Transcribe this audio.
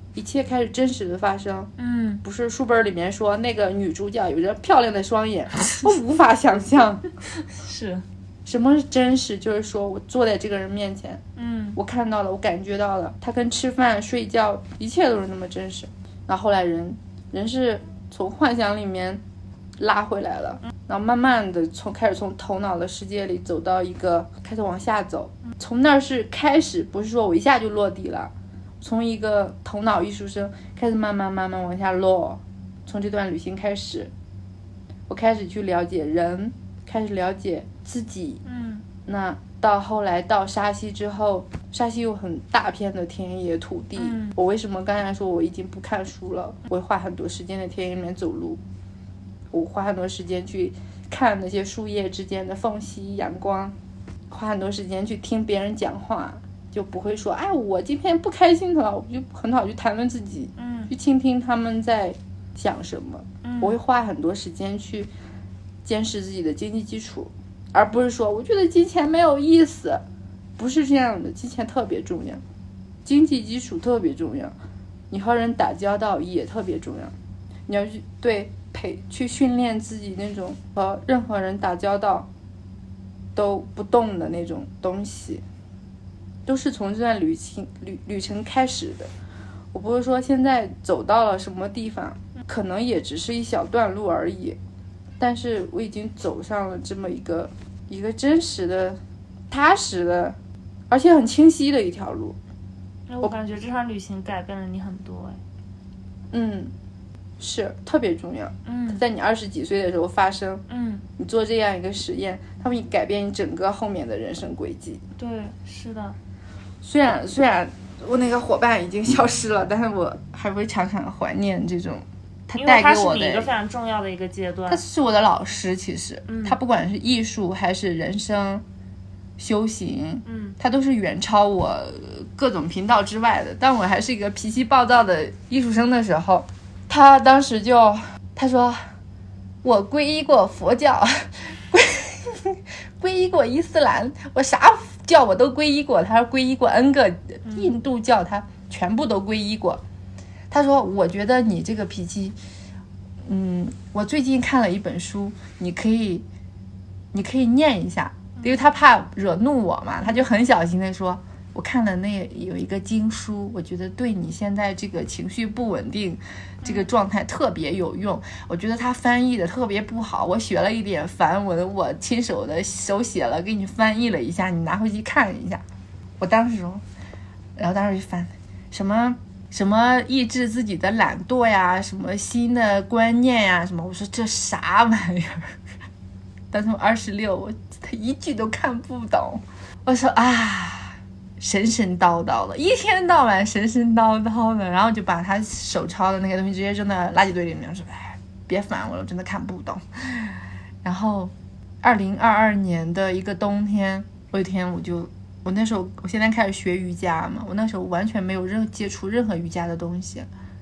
一切开始真实的发生。嗯，不是书本里面说那个女主角有着漂亮的双眼，我无法想象是，什么是真实。就是说我坐在这个人面前，嗯我看到了，我感觉到了，他跟吃饭、睡觉，一切都是那么真实。然后后来人，人是从幻想里面拉回来了，然后慢慢的从开始从头脑的世界里走到一个开始往下走，从那儿是开始，不是说我一下就落地了，从一个头脑艺术生开始慢慢慢慢往下落，从这段旅行开始，我开始去了解人，开始了解自己，嗯那到后来到沙溪之后，沙溪有很大片的田野土地。嗯我为什么刚才说我已经不看书了？我会花很多时间在田野里面走路，我花很多时间去看那些树叶之间的缝隙、阳光，花很多时间去听别人讲话，就不会说哎，我今天不开心了，我就很好去谈论自己，嗯去倾听他们在想什么。嗯，我会花很多时间去监视自己的经济基础，而不是说我觉得金钱没有意思，不是这样的，金钱特别重要，经济基础特别重要，你和人打交道也特别重要，你要去对培去训练自己那种和任何人打交道都不动的那种东西，都是从这段旅行旅旅程开始的。我不是说现在走到了什么地方，可能也只是一小段路而已，但是我已经走上了这么一个一个真实的、踏实的，而且很清晰的一条路。那我感觉这趟旅行改变了你很多，哎，嗯，是特别重要。嗯在你二十几岁的时候发生，嗯，你做这样一个实验，它会改变你整个后面的人生轨迹。对，是的，虽然虽然我那个伙伴已经消失了，但是我还会常常怀念这种他因为带它给是我你一个非的。常嗯重要的一个阶段他。是我的老师，其实、他不管是艺术还是人生、修行，嗯，他都是远超我各种频道之外的。当我还是一个脾气暴躁的艺术生的时候，他当时就他说我皈依过佛教， 皈皈依过伊斯兰，我啥教我都皈依过。他说皈依过 N 个印度教，他全部都皈依过。他说我觉得你这个脾气，嗯，我最近看了一本书，你可以你可以念一下，因为他怕惹怒我嘛，他就很小心的说，我看了那有一个经书，我觉得对你现在这个情绪不稳定这个状态特别有用。我觉得他翻译的特别不好，我学了一点梵文，我亲手的手写了给你翻译了一下，你拿回去看一下。我当时说，然后当时就翻什么。什么抑制自己的懒惰呀，什么新的观念呀，什么？我说这啥玩意儿？ 但从二十六，我他一句都看不懂。我说啊，神神叨叨的，一天到晚神神叨叨的，然后就把他手抄的那个东西直接扔到垃圾堆里面，说哎，别烦我了，我真的看不懂。 然后，二零二二年的一个冬天，我有一天我就。我那时候，我现在开始学瑜伽嘛，我那时候完全没有任接触任何瑜伽的东西，